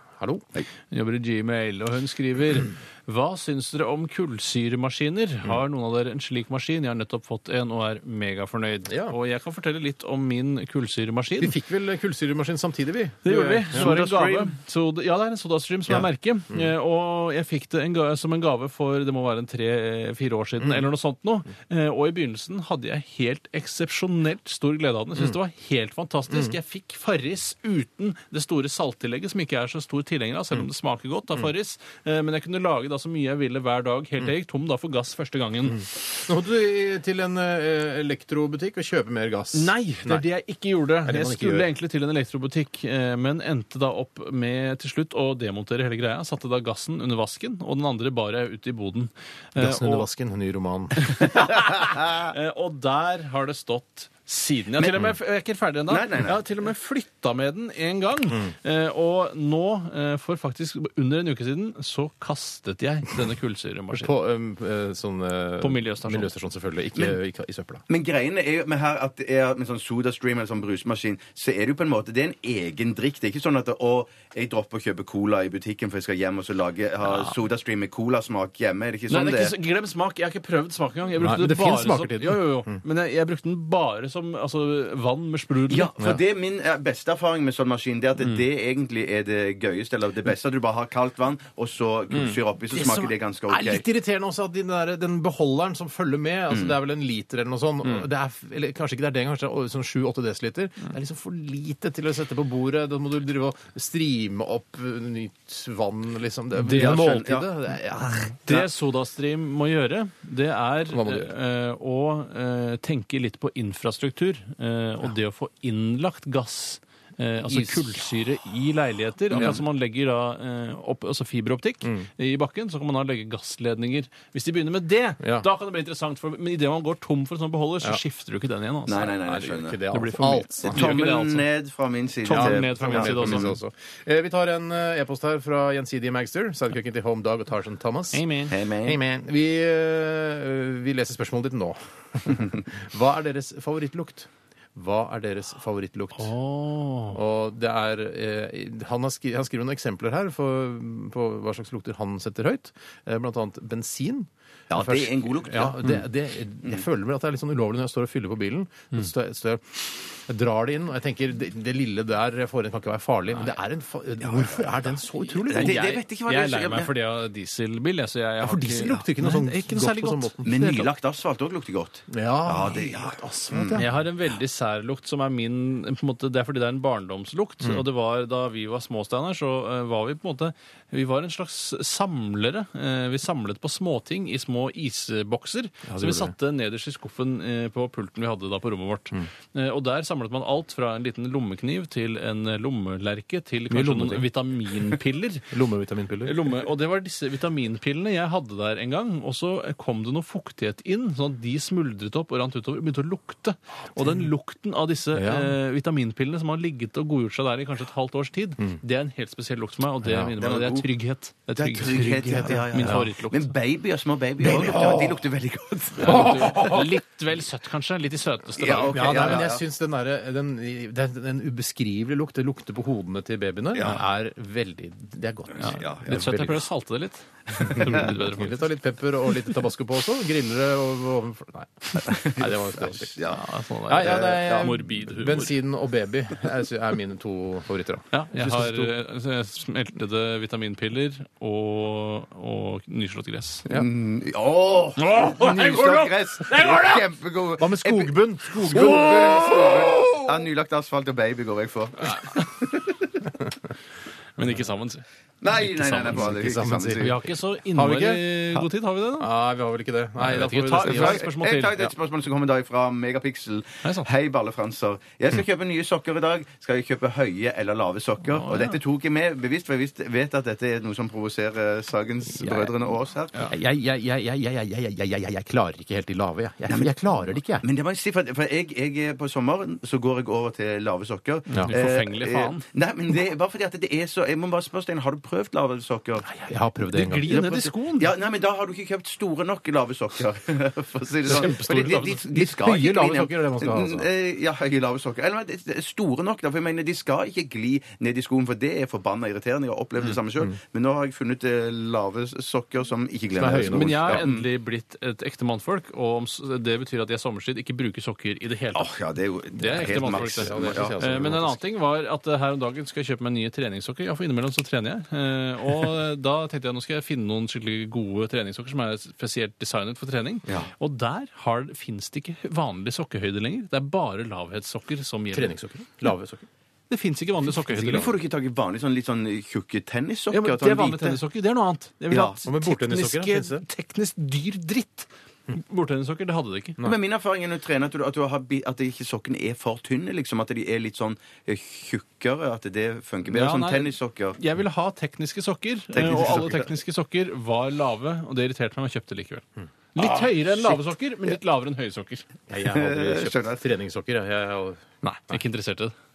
Hallo. Hun jobber i Gmail, og hun skriver Hva syns dere om kullsyremaskiner? Mm. Har noen av dere en slik maskin? Jeg har nettopp fått en og er megafornøyd. Ja. Og jeg kan fortelle litt om min kullsyremaskin. Vi fikk vel kullsyremaskin samtidig, vi. Det gjorde vi. Ja. Så var det en gave. Soda, ja, det er en SodaStream som er merket. Eh, Og jeg fikk det en ga som en gave for det må være en tre-fire år siden, eller noe sånt noe. Eh, Og i begynnelsen hadde jeg helt eksepsjonelt stor glede av den. Jeg synes det var helt fantastisk. Jeg fikk Farris uten det store salttillegget, som ikke er så stor tilhenger av, selv om det smaker godt av Farris. Eh, Men jeg kunne lage da så mye jeg ville hver dag, helt til jeg gikk tom da for gass første gangen. Nå måtte du i- til en eh, elektrobutikk og kjøpe mer gass. Nei, det er det jeg ikke det gjorde. Jeg man ikke skulle gjør. egentlig til en elektrobutikk, eh, men endte da opp med til slutt å demontere hele greia. Satte da gassen under vasken, og den andre bar jeg ut i boden. Eh, Gassen under og- vasken, en ny roman. Eh, Og der har det stått siden. Jeg, har til og med, jeg er ikke ferdig ennå. Nei, nei, nei. Jeg har til og med flytta med den en gang. Mm. Eh, og nå, eh, for faktisk under en uke siden, så kastet jeg denne kullsyremaskinen. På um, eh, sånn eh, På miljøstasjon. miljøstasjon, selvfølgelig. Ikke ikke i søpla. Men greiene er jo med her at det er med sånn sodastream eller sånn brusmaskin, så er det jo på en måte det er en egen drikk. Det er ikke sånn at å, jeg dropper å kjøpe cola i butikken for jeg skal hjem og så lage, ha sodastream med colasmak hjemme. Er det ikke Nei, sånn det er det ikke, så- glem smak. Jeg har ikke prøvd smak engang. Jeg Nei, brukte men det det finnes bare som, smaker til den. Mm. jo, jo, jo. Men jeg, jeg brukte den bare som altså, vann med sprudel. Ja, for det er min eh, beste erfaring med sånn maskin, det er at det egentlig er det gøyeste, eller det beste, at du bare har kaldt vann, og så kullsyre oppi, så smaker det ganske er litt ok. irriterende også, at den, der, den beholderen som følger med, altså det er vel en liter eller noe sånt, og det er, eller kanskje ikke det er det, kanskje det er sånn 7-8 desiliter, det er liksom for lite til å sette på bordet, da må du drive og streame opp uh, nytt vann, liksom. Det, Det det er skjønner- måltidet. Det er, ja. Mm. Det SodaStream må gjøre, det er Hva må du eh, å eh, tenke litt på infrastruktur. eh, og det å få innlagt gass, eh, altså Is. kullsyre, i leiligheter. Akkurat som man legger da eh, opp, altså fiberoptikk i bakken, så kan man da legge gassledninger. Hvis de begynner med det, Ja. da kan det bli interessant. For, men idet man går tom for en sånn beholder, så skifter du ikke den igjen. Altså. Nei, nei, nei, jeg Ikke skjønner. det, Det altså. blir alt. for mye. alt. Det gjør ikke det, Tommelen altså. ned fra min side. Tommelen til- ned fra min Ja, side også. Precis også. Eh, vi tar en eh, e-post her fra Gjensidige Magster, sidekicken til Home Dog og Tarzan Thomas. Amen. Hey, man. Amen. Vi, eh, vi leser spørsmålet ditt nå. Hva er deres favorittlukt? Hva er deres favorittlukt? Og det er, eh, han, har skri, han skriver noen eksempler her for, på hva slags lukter han setter høyt. Eh, blant annet bensin. Ja, det er en god lukt, Ja, ja. Mm. det, det, jeg føler vel at det er litt sånn ulovlig når jeg står og fyller på bilen. Mm. Så jeg, så jeg, jeg drar det inn, og jeg tenker det, det lille der jeg får inn, kan ikke være farlig. Men det er en fa hvorfor er den så utrolig Det- god? det vet jeg ikke hva det jeg er, er lei så- meg for det av dieselbil. Jeg, så jeg, jeg har For ikke- diesel lukter ikke noe sånn Nei, ikke noe godt særlig på sånn godt. måten. Men nylagt asfalt òg lukter godt. Ja, Ja, det- ja. asfalt, ja. Jeg har en veldig sær lukt som er min på en måte, Det er fordi det er en barndomslukt. Og det var da vi var små, Steinar, så eh, var vi på en måte Vi var en slags samlere. Eh, vi samlet på småting i små isbokser som vi satte nederst i skuffen eh, på pulten vi hadde da på rommet vårt. Eh, og der samlet man alt fra en liten lommekniv til en lommelerke til kanskje noen vitaminpiller. Lommevitaminpiller. Lomme, og det var disse vitaminpillene jeg hadde der en gang. Og så kom det noe fuktighet inn, sånn at de smuldret opp og rant utover. Begynte å lukte. Og den lukten av disse Ja. eh, vitaminpillene som har ligget og godgjort seg der i kanskje et halvt års tid, Mm. det er en helt spesiell lukt for meg, og det, minner den meg, var det er god. trygghet. Det Det er trygghet, ja, ja, ja. Min ja. favorittlukt. Men babyer, små babyer, også lukter, de lukter veldig godt. Litt vel søtt, kanskje. Litt i søteste Ja, dagen. ok, Ja, nei, men ja, jeg ja. syns den, derre- den, den, den ubeskrivelige lukt, det lukter på hodene til babyene, er veldig Det er godt. ja, ja. Litt søtt. Jeg prøver å salte det litt. Så blir det litt bedre, Vi faktisk. tar litt pepper og litt tabasco på også. Griller det over ovenfor Nei. Nei, det var jo spesielt. Ja. Ja, sånn er Nei, det. ja, det er, Morbid humor. Bensin og baby er, er mine to favoritter. da. Ja, jeg Hvis du har skal stå- eh, smeltede vitaminpiller og, og nyslått gress. Mm. Åh, Åh, Nyslått gress. Kjempegod. Hva med skogbunn? Skogbunn. Skogbunn, skogbunn. Ja, Ja, nylagt asfalt og baby går jeg for. Men ikke sammen, si. Nei, nei, nei, nei, sammen, bare, ikke ikke sammen, sammen, sier Vi vi. har ikke så vi innmari ikke? god tid, har vi det? da? Nei, vi har vel ikke det. Nei, Jeg da vet får ikke, vi ta- nesten gi ta- oss. et spørsmål Ah, Jeg til. tar et spørsmål som kommer da fra Megapixel. Hei, sånn. Hm. sant. Hei, ballefranser. Jeg skal kjøpe nye sokker i dag. Skal jeg kjøpe høye eller lave sokker? Ah, Og dette tok jeg med bevisst, for jeg visst- vet at dette er noe som provoserer Sagens brødrene og oss her. Jeg, jeg, jeg, jeg, jeg, jeg, jeg, jeg, jeg, jeg klarer ikke helt de lave, jeg. Jeg, jeg klarer det ikke, jeg. Men det må jeg si, for, for jeg, jeg er på sommeren så går jeg over til lave sokker. Du forfengelige faen. Eh, nei, men det er bare fordi at det er så Jeg må bare spørre, Stein, har du prøvd lave sokker? Jeg har prøvd det en gang. Glir ned i skoen. Ja, nei, men Da har du ikke kjøpt store nok lave sokker. for å si det sånn. Kjempestore Fordi de, lave de, sokker. de, de skal Litt høye ikke lave sokker gli ned. er det man skal ha, altså. Mm, eh, Ja, høye lave sokker. Eller men, det- det er store nok. Da, for jeg mener, De skal ikke gli ned i skoen, for det er forbanna irriterende. Jeg har opplevd det samme sjøl. Men nå har jeg funnet eh, lave sokker som ikke Som er glir ned høye nok. i skoen. Men jeg Ja. har endelig blitt et ekte mannfolk, og om s- det betyr at jeg sommerstid ikke bruker sokker i det hele tatt. Åh, ja, det er jo Det er ekte helt mannfolk. maks. det. altså. Ja, det er- Eh, Men en annen ting var at eh, her om dagen skal jeg kjøpe meg nye treningssokker. Ja, for innimellom så trener jeg. Eh, Og eh, da tenkte jeg nå skal jeg finne noen skikkelig gode treningssokker som er spesielt designet for trening. Og der fins det ikke vanlig sokkehøyde lenger. Det er bare lavhetssokker som gjelder. Treningssokker. Lave sokker. Det fins ikke vanlig sokkehøyde Men lenger. får du ikke tak i vanlig sånn litt sånn tjukke tennissokker? Ja, men sånn det er vanlig hvite? tennissokker. Det er noe annet. Jeg vil Ja, ha og med bordtennissokker, tekniske- finnes det? Hm. teknisk dyr dritt. Bordtennissokker, det hadde det ikke. Men min erfaring er når du trener at, du, at, du har, bi- at ikke sokkene er for tynne, liksom. At de er litt sånn eh, tjukkere, at det funker bedre. Ja, sånn nei. tennissokker. Jeg ville ha tekniske sokker, eh, og alle tekniske sokker var lave, og det irriterte meg, men jeg kjøpte likevel. Litt høyere enn lave sokker, men litt lavere enn høye sokker. Nei, Jeg har aldri kjøpt treningssokker. Jeg, jeg, Nei, ikke interessert i det.